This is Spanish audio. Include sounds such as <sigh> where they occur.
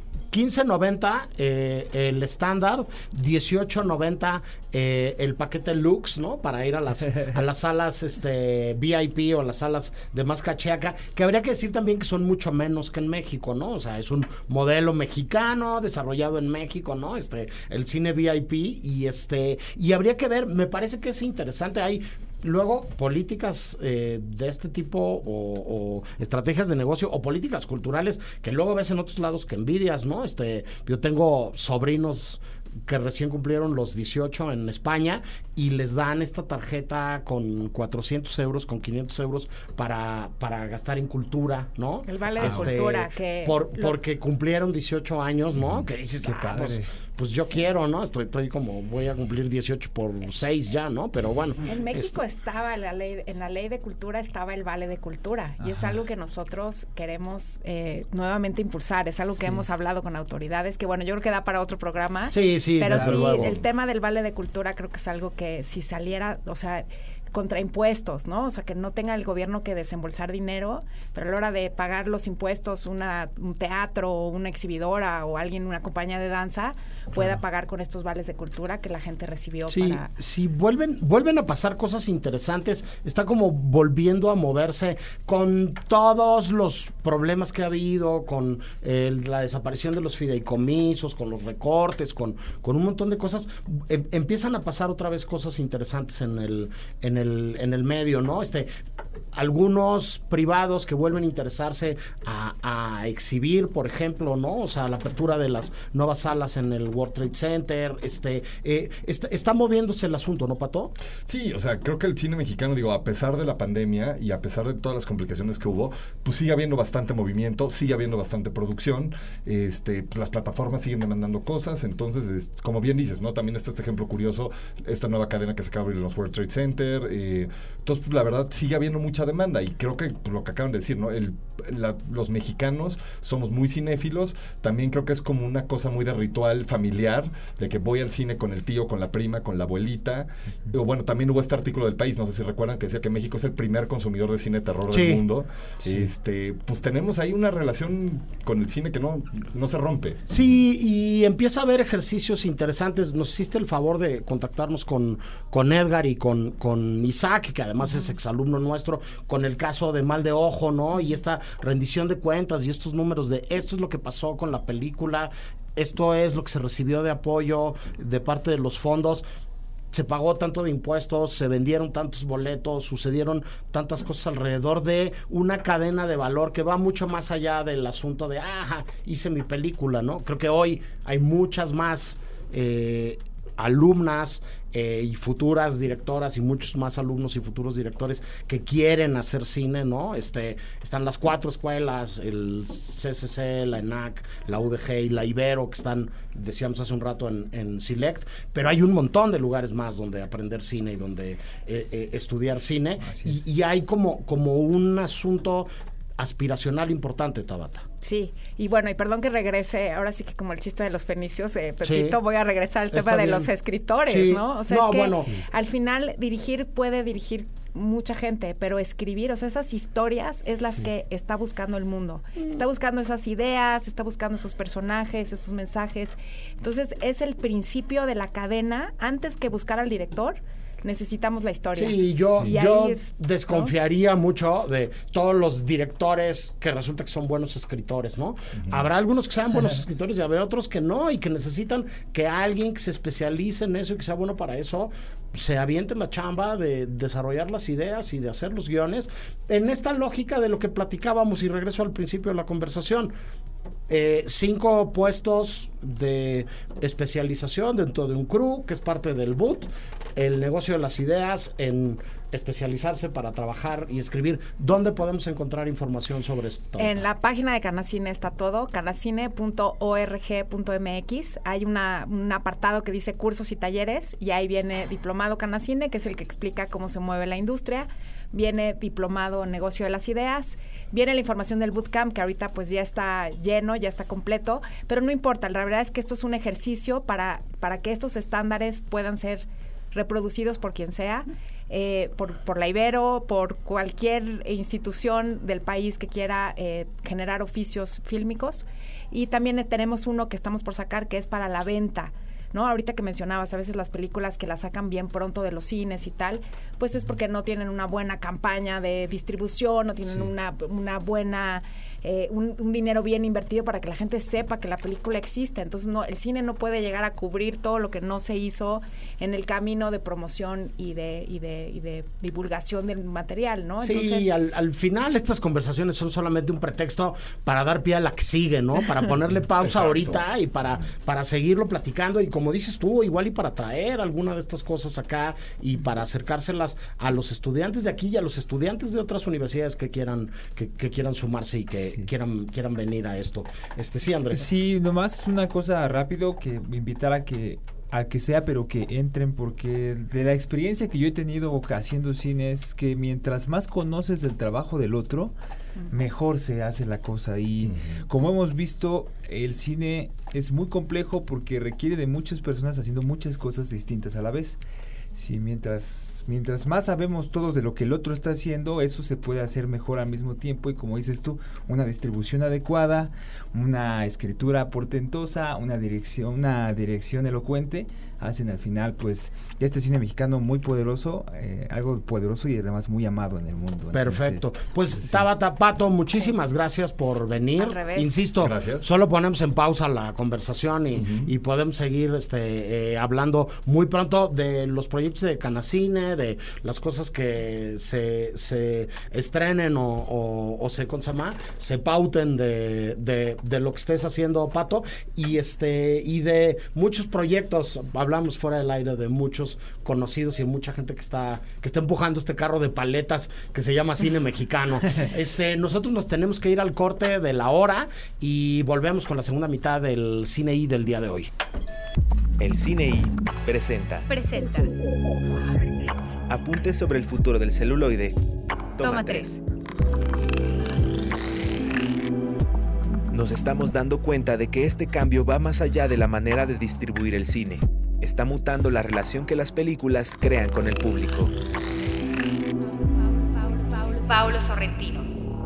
15.90 eh, el estándar, 18.90 eh, el paquete Lux, ¿no? Para ir a las <laughs> a las salas este VIP o las salas de más cacheaca, que habría que decir también que son mucho menos que en México, ¿no? O sea, es un modelo mexicano desarrollado en México, ¿no? Este el cine VIP y este y habría que ver, me parece que es interesante hay Luego, políticas eh, de este tipo o, o estrategias de negocio o políticas culturales que luego ves en otros lados que envidias, ¿no? Este, yo tengo sobrinos que recién cumplieron los 18 en España y les dan esta tarjeta con 400 euros, con 500 euros para, para gastar en cultura, ¿no? El vale de Este, cultura, que por- lo- porque cumplieron 18 años, ¿no? Que dices, Qué "Ah, pues, padre. pues yo quiero, ¿no? Estoy, estoy como, voy a cumplir 18 por 6 ya, ¿no? Pero bueno. En México estaba la ley, en la ley de cultura estaba el vale de cultura y es Ajá. algo que nosotros queremos eh, nuevamente impulsar. Es algo que Sí. hemos hablado con autoridades que bueno, yo creo que da para otro programa. Sí, sí, pero sí, luego. el tema del vale de cultura creo que es algo que si saliera, o sea, contra impuestos, ¿no? O sea, que no tenga el gobierno que desembolsar dinero, pero a la hora de pagar los impuestos, una, un teatro o una exhibidora o alguien, una compañía de danza, pueda pagar con estos vales de cultura que la gente recibió Sí, para... sí, vuelven, vuelven a pasar cosas interesantes. Está como volviendo a moverse con todos los problemas que ha habido, con eh, la desaparición de los fideicomisos, con los recortes, con, con un montón de cosas. Em- empiezan a pasar otra vez cosas interesantes en el, en el, en el medio, ¿no? Este, algunos privados que vuelven a interesarse a, exhibir, por ejemplo, ¿no? O sea, la apertura de las nuevas salas en el World Trade Center, este, eh, está, está moviéndose el asunto, ¿no, Pato? Sí, o sea, creo que el cine mexicano, digo, a pesar de la pandemia y a pesar de todas las complicaciones que hubo, pues sigue habiendo bastante movimiento, sigue habiendo bastante producción, este, las plataformas siguen demandando cosas, entonces, es- como bien dices, ¿no? También está este ejemplo curioso, esta nueva cadena que se acaba de abrir en los World Trade Center, eh, entonces, pues, la verdad, sigue habiendo mucha demanda y creo que lo que acaban de decir, ¿no? El, la- los mexicanos somos muy cinéfilos, también creo que es como una cosa muy de ritual familiar, de que voy al cine con el tío, con la prima, con la abuelita. O bueno, también hubo este artículo del país, no sé si recuerdan, que decía que México es el primer consumidor de cine de terror Sí. del mundo. Este, pues tenemos ahí una relación con el cine que no, no se rompe. Sí, y empieza a haber ejercicios interesantes. Nos hiciste el favor de contactarnos con, con Edgar y con, con Isaac, que además es exalumno nuestro, con el caso de Mal de Ojo, ¿no? Y esta rendición de cuentas y estos números de esto es lo que pasó con la película, esto es lo que se recibió de apoyo de parte de los fondos se pagó tanto de impuestos, se vendieron tantos boletos, sucedieron tantas cosas alrededor de una cadena de valor que va mucho más allá del asunto de, ajá, hice mi película, ¿no? Creo que hoy hay muchas más eh, alumnas eh, y futuras directoras y muchos más alumnos y futuros directores que quieren hacer cine, ¿no? Este, están las cuatro escuelas, el CCC, la ENAC, la UDG y la Ibero, que están, decíamos hace un rato, en, en Select, pero hay un montón de lugares más donde aprender cine y donde eh, eh, estudiar cine, y, y hay como, como un asunto aspiracional importante, Tabata. Sí, y bueno, y perdón que regrese, ahora sí que como el chiste de los fenicios, eh, Pepito, Sí. voy a regresar al tema de bien. los escritores, Sí. ¿no? O sea, No, es que bueno. al final dirigir puede dirigir mucha gente, pero escribir, o sea, esas historias es las que está buscando el mundo. Está buscando esas ideas, está buscando esos personajes, esos mensajes. Entonces, es el principio de la cadena, antes que buscar al director, necesitamos la historia. Sí, yo, Y yo desconfiaría mucho de todos los directores que resulta que son buenos escritores, ¿no? Habrá algunos que sean buenos <laughs> escritores y habrá otros que no y que necesitan que alguien que se especialice en eso y que sea bueno para eso se aviente la chamba de desarrollar las ideas y de hacer los guiones en esta lógica de lo que platicábamos y regreso al principio de la conversación. Eh, cinco puestos de especialización dentro de un crew, que es parte del boot, el negocio de las ideas en especializarse para trabajar y escribir. ¿Dónde podemos encontrar información sobre esto? En la página de Canacine está todo, canacine.org.mx. Hay una, un apartado que dice cursos y talleres y ahí viene Diplomado Canacine, que es el que explica cómo se mueve la industria. Viene Diplomado en Negocio de las Ideas. Viene la información del bootcamp, que ahorita pues ya está lleno, ya está completo. Pero no importa, la verdad es que esto es un ejercicio para, para que estos estándares puedan ser reproducidos por quien sea, eh, por, por la Ibero, por cualquier institución del país que quiera eh, generar oficios fílmicos. Y también tenemos uno que estamos por sacar que es para la venta. ¿No? Ahorita que mencionabas, a veces las películas que las sacan bien pronto de los cines y tal, pues es porque no tienen una buena campaña de distribución, no tienen una, una buena, eh, un, un dinero bien invertido para que la gente sepa que la película existe. Entonces, no, el cine no puede llegar a cubrir todo lo que no se hizo en el camino de promoción y de, y de, y de divulgación del material, ¿no? Sí, Entonces, al, al final estas conversaciones son solamente un pretexto para dar pie a la que sigue, ¿no? Para ponerle <laughs> pausa Exacto. ahorita y para, para seguirlo platicando y como dices tú, igual y para traer alguna de estas cosas acá y para acercárselas a los estudiantes de aquí y a los estudiantes de otras universidades que quieran que, que quieran sumarse y que quieran quieran venir a esto. Este sí, Andrés. Sí, nomás una cosa rápido que invitar a que al que sea, pero que entren, porque de la experiencia que yo he tenido haciendo cine es que mientras más conoces del trabajo del otro, mejor se hace la cosa. Y como hemos visto, el cine es muy complejo porque requiere de muchas personas haciendo muchas cosas distintas a la vez. Sí, mientras, mientras más sabemos todos de lo que el otro está haciendo, eso se puede hacer mejor al mismo tiempo y como dices tú, una distribución adecuada, una escritura portentosa, una dirección, una dirección elocuente, hacen al final pues este cine mexicano muy poderoso, eh, algo poderoso y además muy amado en el mundo. Perfecto. Entonces, Pues sí. Tabata Pato, muchísimas gracias por venir. Al revés. Insisto, Gracias. solo ponemos en pausa la conversación y, y podemos seguir este, eh, hablando muy pronto de los proyectos de Canacine, de las cosas que se, se estrenen o, o- o se, ¿cómo se llama? se pauten de, de- de lo que estés haciendo, Pato, y este y de muchos proyectos. Hablamos fuera del aire de muchos conocidos y mucha gente que está que está empujando este carro de paletas que se llama cine mexicano. <laughs> Este, nosotros nos tenemos que ir al corte de la hora y volvemos con la segunda mitad del cine I del día de hoy. El Cine I presenta Presenta. Apuntes sobre el futuro del celuloide. Toma, Toma tres. Nos estamos dando cuenta de que este cambio va más allá de la manera de distribuir el cine. Está mutando la relación que las películas crean con el público. Paulo Sorrentino.